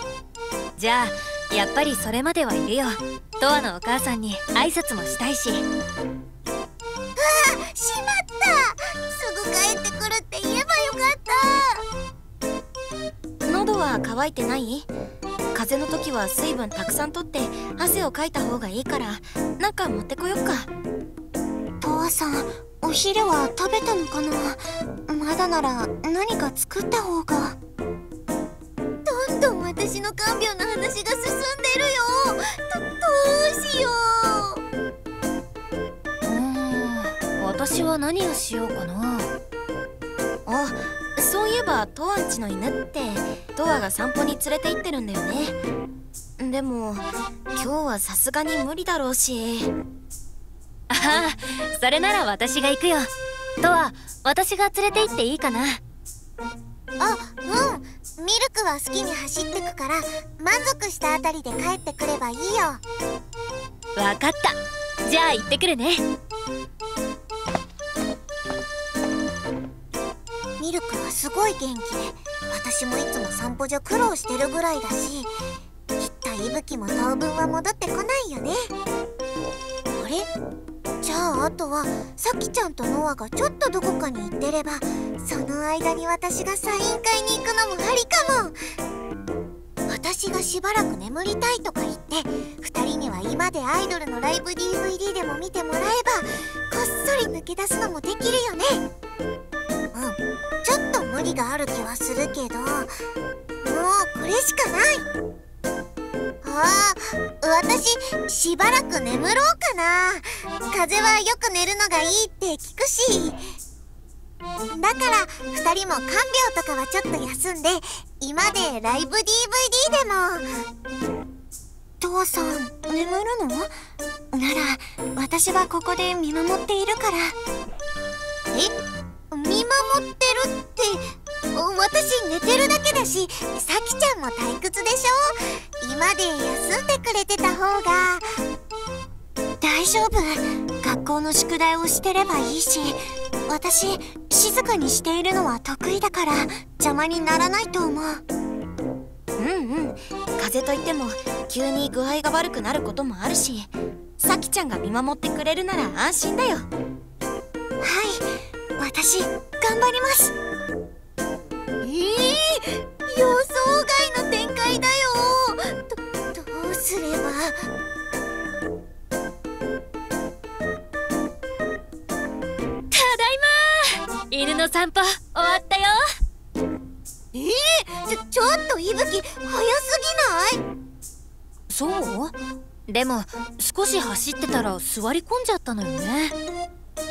じゃあやっぱりそれまではいるよ。トワのお母さんに挨拶もしたいし。しまった。すぐ帰ってくるって言えばよかった。喉は乾いてない？風邪の時は水分たくさんとって汗をかいた方がいいからなんか持ってこよっか。父さんお昼は食べたのかな？まだなら何か作った方が。どんどん私の看病の話が進んでるよ。どどうしよう。うーん私は何をしようかな。あそういえばトアんちの犬ってトアが散歩に連れて行ってるんだよね。でも今日はさすがに無理だろうしああそれなら私が行くよ。トワ私が連れて行っていいかな。あうん。ミルクは好きに走ってくから満足したあたりで帰ってくればいいよ。わかった。じゃあ行ってくるね。ミルクはすごい元気で私もいつも散歩じゃ苦労してるぐらいだしきっと息吹も当分は戻ってこないよね。あれ？じゃああとはさきちゃんとノアがちょっとどこかに行ってればその間に私がサイン会に行くのもありかも。私がしばらく眠りたいとか言って2人には今でアイドルのライブ DVD でも見てもらえばこっそり抜け出すのもできるよね。うん。ちょっと無理がある気はするけどもうこれしかない。ああ私しばらく眠ろうかな。風はよく寝るのがいいって聞くし。だから2人も看病とかはちょっと休んで今でライブ DVD でも。父さん眠るの？なら私はここで見守っているから。え？見守ってるって私寝てるだけだしさきちゃんも退屈でしょ？今で休んでくれてた方が。大丈夫？学校の宿題をしてればいいし私静かにしているのは得意だから邪魔にならないと思う。うんうん。風邪といっても急に具合が悪くなることもあるしさきちゃんが見守ってくれるなら安心だよ。はい。私頑張ります予想外の展開だよ。どどうすれば。ただいま。犬の散歩終わったよ。えー、ちょちょっといぶき早すぎない？そう？でも少し走ってたら座り込んじゃったのよね。